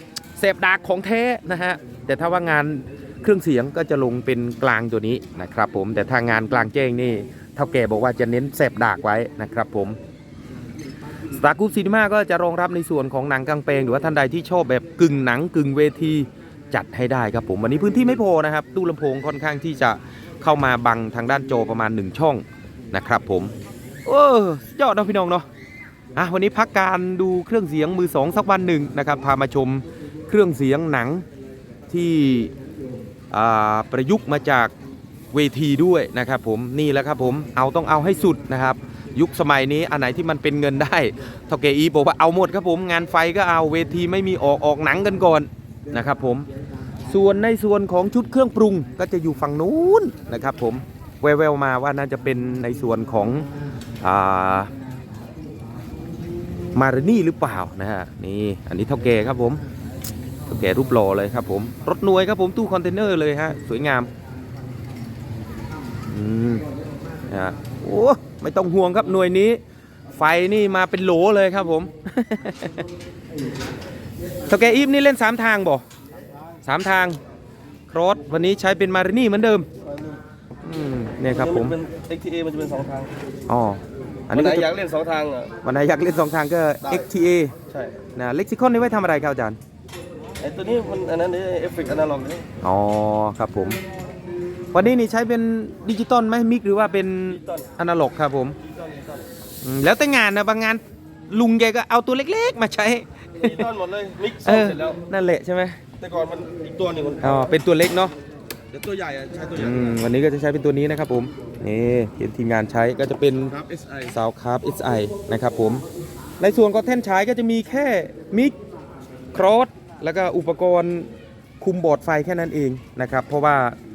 เสพดากของแท้นะฮะ แต่ถ้าว่างานเครื่องเสียงก็จะลงเป็นกลางตัวนี้นะครับ ผมแต่ถ้างานกลางแจ้งนี่เท่าแก่บอกว่าจะเน้นเสพดากไว้นะครับ ผมสตาร์กูซีนีมาก็จะรองรับในส่วนของหนังกลางแปลงหรือว่าท่านใดที่ชอบแบบกึ่งหนังกึ่งเวทีจัดให้ได้ครับผมวันนี้พื้นที่ไม่พอนะครับ ตู้ลำโพงค่อนข้างที่จะเข้ามาบังทางด้านโจประมาณ 1 ช่องนะครับผมโอ้ยอดนะพี่น้องเนาะอะวันนี้พักการดูเครื่องเสียงมือสองสักวันหนึ่งนะครับพามาชมเครื่องเสียงหนัง ที่ประยุกต์มาจากเวทีด้วยนะครับผมนี่แหล้วครับผมเอาต้องเอาให้สุดนะครับ ยุคสมัยนี้อันไหนที่มันเป็นเงินได้เท่าแกอีบอกว่าเอาหมดครับผมงานไฟก็เอาเวทีไม่มีออกออกหนังกันก่อนนะครับผมส่วนในส่วนของชุดเครื่องปรุงก็จะอยู่ฝั่งนู้นนะครับผมแววๆมาว่าน่าจะเป็นในส่วนของอามารานี่หรือเปล่านะฮะนี่อันนี้เท่าแก่ครับผม แก่รูปหล่อเลยครับผม รถหน่วยครับผมตู้คอนเทนเนอร์เลยฮะ สวยงาม อืมนะฮะโอ้ไม่ต้องห่วงครับหน่วยนี้ ไฟนี่มาเป็นโหลเลยครับผมเท่าแก่อีฟนี่เล่นสามทางบ่สามทางครอสวันนี้ใช้เป็นมารานี่เหมือนเดิมอืมเนี่ยครับผมนเป็น XTA มันจะเป็นสองทางอ๋ออันนี้วัก็ไหนจะอยากเล่นสองทางอะวันไหนอยากเล่นสองทางก็ได้ XTA ใช่นะเล็กซิคอนนี่ไว้ทำอะไรครับอาจารย์ ไอ้ตัวนี้มันอันนั้นเอฟเฟกต์อนาล็อกนี่อ๋อครับผม วันนี้นี่ใช้เป็นดิจิตอลไหมมิกหรือว่าเป็นดิจิตอลอนาล็อกครับผมดิจิตอลดิจิตอลอืมแล้วแต่งานนะบางงานลุงแกก็เอาตัวเล็กๆ มาใช้มีต้นหมดเลยมิกซ์เออเสร็จแล้ว นั่นแหละใช่ไหมแต่ก่อนมันอีกตัวหนึ่งมันอ๋อเป็นตัวเล็กเนาะ เดี๋ยวตัวใหญ่อะใช้ตัวใหญ่อืมวันนี้ก็จะใช้เป็นตัวนี้นะครับผมนี่เห็นทีมงานใช้ก็จะเป็นครับ SI สาวคาร์บ SI นะครับผม ในส่วนของแท่นฉายก็จะมีแค่มิกครอส แล้วก็อุปกรณ์คุมบอร์ดไฟแค่นั้นเองนะครับ เพราะว่า